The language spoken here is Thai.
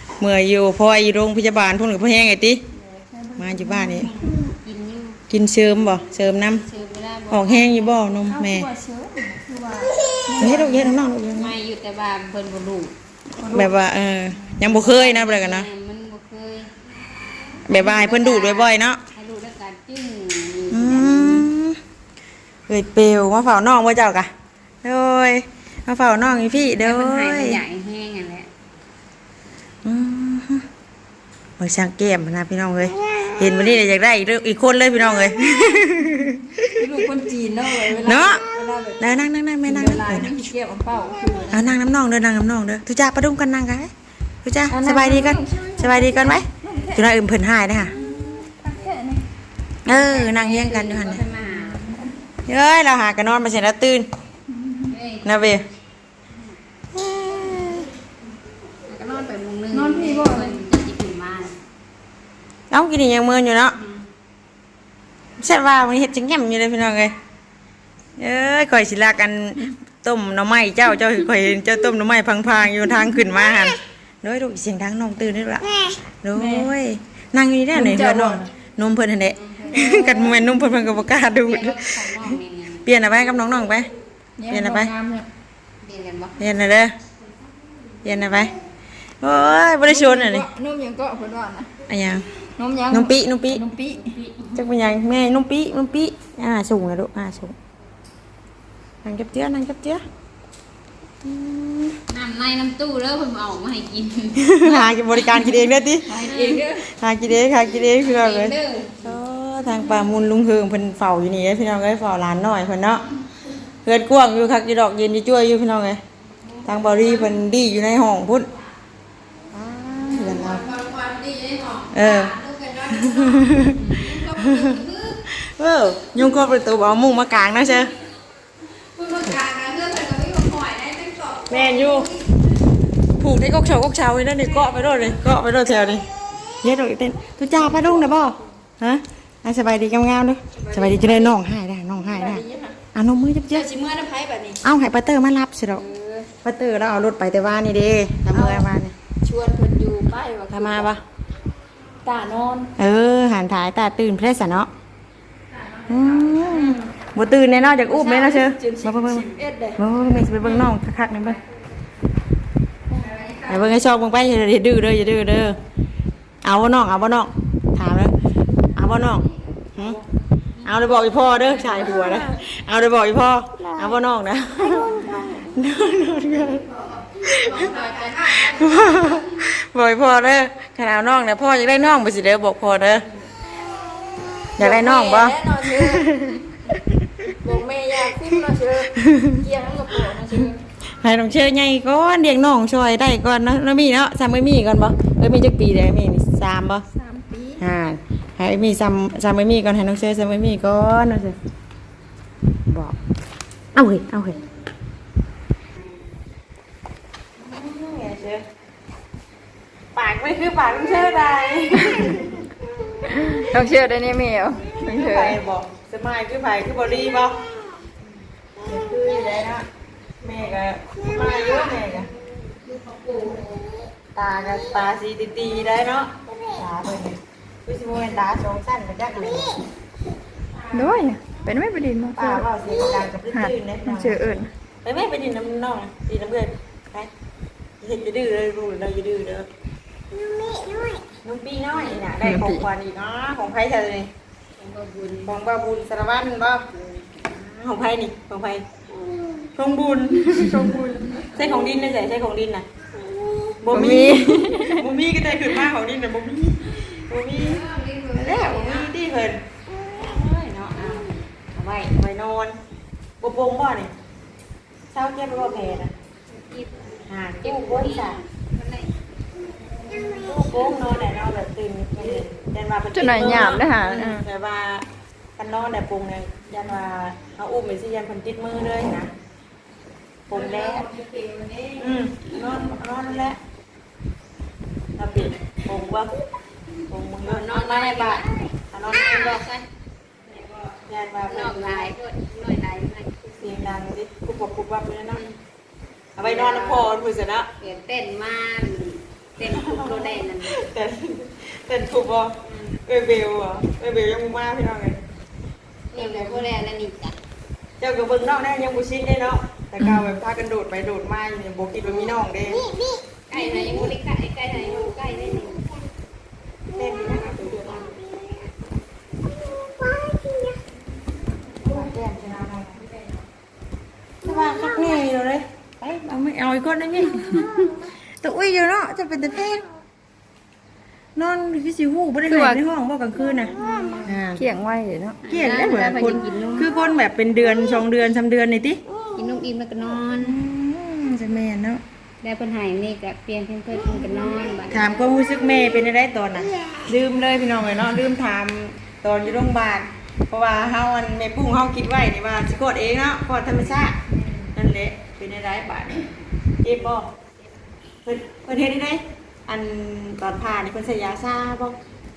เมื่อยอยู่พออยู่โรงพยาบาลพุ่นกับพ่อแห้งไงติมาอยู่บ้านนี่กินอยู่กินเสริมบ่เสริมน้ซื้อเวลาำบ่ออกแห้งอยู่บ่นมแม่ตัวเชื้อคือว่าเฮ็ดลูกเฮ็ดน้องๆลูกเฮ็ดไม่อยู่แต่ว่าเพิ่นบ่รู้แบบว่าเออยังบ่เคยนะแบบกันนะแม่มันบ่เคยแบบว่าให้เพิ่นดูดบ่อยๆเนาะให้รู้ด้วยการจึ้งอืมเอ้ยเปลวมาเฝ้าน้องบ่เจ้ากะโดยมาเฝ้าน้องอีพี่เด้แล้อวมันหายมันใหญ่แห้ง อันแหละอืมเบิ่งช่างแก้มนะพี่น้องเอ้ยเห็นวันนี้เลยอยากได้อีกเรื่องอีกคนเลยพี่น้องเอ้ยลูกคนจีนเนาะเวลาเนาะเวลาแบบได้นั่งนั่งนั่งแม่นั่งเวนั่งลาเลยนี่นะเกี่ยวกับเป้าคือเอานั่งน้ำนองเด้อนั่งน้ำนองเด้อทุจ้าประดุมกันนั่งกันไหมทุจ้าเอานั่งสบายดีกันนั่งช่วยสบายดีกันไหมจุน่าอื่นเพิ่นหายนะค่ะแค่นี้เออนั่งเฮียงกันอยู่หันเพิ่นมาหาเอ้ยเราหากันนอนมาเสร็จแล้วตื่นเอ้ยนะเบ ก็นอนไปมุ งนึงนอนพี่บ่เพิ่นจะสิขึ้นมาเอ้ากินอีหยังเมินอยู่เนาะเช็ดว่าวันนี้เฮ็ดจังแง่มอยู่เลยพี่น้องเอ้ยเอ้ยข่อยสิลากันต้มหน่อไม้เจ้าเจ้าข่อยเห็นเจ้าต้มหน่อไม้พังๆอยู่ทางขึ้นมาหันโดยลูกเสียงดังน้องตื่นนี่ละโดยนั่งอยู่นี่ได้ไหนเฮือนน้องนมเพิ่นหั่นแหละกันแม่นนมเพิ่นเพิ่นก็บ่กล้าดูดเปลี่ยนอะไรกับน้องๆไปเปลี่ยนอะไรงามเรียนกันบ่เปลี่ยนอะไรเด้อเปลี่ยนอะไร โอ้ยบริชนอะนี่นมยังก็เพิ่นว่านะอะหยังนมยังนุ่มปีนุ่มปีนมปีจักเป็นหยังแม่นุ่มปีนุ่มปีอ่าสูงนะลูกอ่าสูงนั่งจับเจื้อนั่งจับเจื้อน้ำในน้ำตู้เด้อเพิ่นเอามาให้กินหาบริการกินเองเด้อติเองเด้อหากินเองหากินเองพี่น้องเลยเด้อโอ้ทางป่ามุนลุงเฮิงเพิ่นเฝ้าอยู่นี่เด้อพี่น้องเอ้ยเฝ้าหลานน้อยเพิ่นเนาะเฮือนกว้างอยู่คักอยู่ดอกเย็นอยู่จ้วยอยู่พี่น้องเอ้ยทางบริเพิ่นดีอยู่ในห้องพุ่นอ่าเฮือนเรา เออเออยุงก็ประตูเอามุ้งมากลางนะเชอแม่นอยู่ผูกในกกเฉากกเฉาไว้นั่นนี่เกาะไปโดดเลยเกาะไปโดดแถวนี่เย็ดโดดอีกเต้นตุจ้าป้าดุ้งนะบ่ฮะอะสบายดีงามๆเด้วยสบายดีจะได้น้องหายได้น้องหายได้อะนมมือจับเจ้าสิเมื่อน้ำไผบัดนี้เอาให้ป้าเตอร์มารับสิดอกป้าเตอร์แล้วเอารถไปแต่ว่านี่เด้ทำเมื่อวานนี่ชวนเพิ่นอยู่ป้ายว่าทำมาปะ ตานอน เออหันถ่ายตาตื่นเพลสอะเนาะอืมบ่ตื่นแน่เนอนจากอุ้มเลยเนาะเชอจนมาเบิ่งเบิ่งเอ็ดเด้เบิ่งเบิ่งแม่สิไปเบิ่งน้องคักๆนี่เบิ่งไปเบิ่งให้ชอบเบิ่งไปอย่าดื้อเด้ออย่าดื้อเด้อเอาบ่น้องเอาบ่น้องถามเลยเอาบ่น้องหึเอาได้บอกอีพ่อเด้อชายหัวนะเอาได้บอกอีพ่อเอาบ่น้องนะบอก อีพ่อเด้อขนาดน้องเนี่ยพ่ออยากได้น้องไปสิเด้อบอกพ่อเด้ออยากได้น้องบ่แน่นอนเชื่อบอกแม่อยากขึ้นมาเชื่อเกี่ยงกับพ่อนะเชื่อให้น้องเชื่อใหญ่ก่อนเลี้ยงน้องช่วยได้ก่อนเนาะแล้วมีเนาะซ้ำไม่มีก่อนบ่เอ้ยมีจักปีได้มีนี่สามบ่สามปีอ่าให้มีซ้ำซ้ำไม่มีก่อนให้น้องเชื่อซ้ำไม่มีก่อนน้องเชื่อบอกเอาเฮ้ยเอาเฮ้ย ปากไม่คือปากน้องเชื่อได้ต้องเชื่อได้เนี่ยแมวต้องคือเชื่อไผบอกสมัยคือไผคือบอดี้บ่คืออยู่ได้เนาะแม่ก็มาเยอะแม่ก็ตากับตาสีตีๆได้เนาะตาเพิ่นนี่คือสิบ่แม่นตาสองสั้นก็จักเลยด้วยเป็นไม่ประดินมาป้าเชื่อว่าเสียงดังกับหัดตื้นๆเด้มันเชื่อเอิญไปแม่ไปดินน้ำน้องดินน้ำเพื่อนไปเห็นจะดื้อเลยรู้เราจะดื้อเด้อ นุ่มปีน้อยน่ะได้ของขวัญอีกอ๋อของไผเธอนี่ของบ่บุญของบ้าบุญสารวัตรบ่ของไผนี่ของไผทงบุญทงบุญใช่ของดินนะใส่ใช่ของดินนะบ่มีบ่มีก็ได้ขึ้นมาของดินน่ะบ่มีบ่มีแล้วบ่มีที่เพิ่นเอ้ยเนาะเอาเอาไว้เอาไว้นอนบ่โปร่งบ่นี่เช้าเจ็บบ่แผลน่ะหาเจ็บบ่จ้ะ โป้งนอนได้เนาะแบบตื่นยันว่าเป็จนหน่อยหยาบได้อหาอ่าแต่ว่ากันนอนแต่ปรุงเนี่ยยันว่าเอาอุ้มไปสิยันเพันติดมือเลยนะปรุงแล้ว อืมนอนนอนนั่นแหละเราปิดปรุงว่าปรุงมือนอนมาในบ้านเอานอนในบ้านยันว่านอกลายก็น้อยลายมันเสียงดังดิกุบกกุบวับเลยนะเอาไปนอนน้ำพอมือเสร็จแล้วเปลี่ยนเต้นมา เต้นคุกโดได้นั่นแต่แต่ถูกบ่เอเบลอะเอเบลยังมุมาพี่น้องไงนี่แบบพวกแรกแล้วนี่จ้ะเจ้ากับเบิ่งน้องได้ยังบ่ชินได้เนาะแต่ก้าวแบบพากันโดดไปโดดมาอยู่นี่บ่คิดว่ามีน้องเด้ไก่ไหนยังไม่ได้ไก่ไก่ไหนยังไก่ได้นี่เต้นอยู่นะครับดูๆว่าแก้มชนะได้สบายคักแน่อยู่เลยไปเอาไม่เอาอีกคนนึงนี่ ตัวอุ้ยอยู่เนาะจะเป็นตะแพงนอนพี่สิฮู้บ่ได้ไหนในห้องบ่กลางคืนน่ะอ่าเกี่ยงไว้เนาะเกลียดได้เหมือนคนคือคนแบบเป็นเดือนสองเดือนสามเดือนนี่ติกินนมอิ่มแล้วก็นอนจะแม่นเนาะแล้วเพิ่นหายนี่ก็เปลี่ยนเพิ่นเพิ่นกินก็นอนบัดถามก็รู้สึกแม่เป็นอะไรตอนน่ะลืมเลยพี่น้องเลยเนาะลืมถามตอนอยู่โรงพยาบาลเพราะว่าเฮาอันแม่ปุ้งเฮาคิดไว้นี่ว่าสิกดเองเนาะกดธรรมชาตินั่นแหละเป็นอะไรบาดนี้เจ็บบ่ เพิ่นเพิ่นเฮ็ดได้ไดอันตอนผ่านี่เพิ่นใส่ยาชาบ่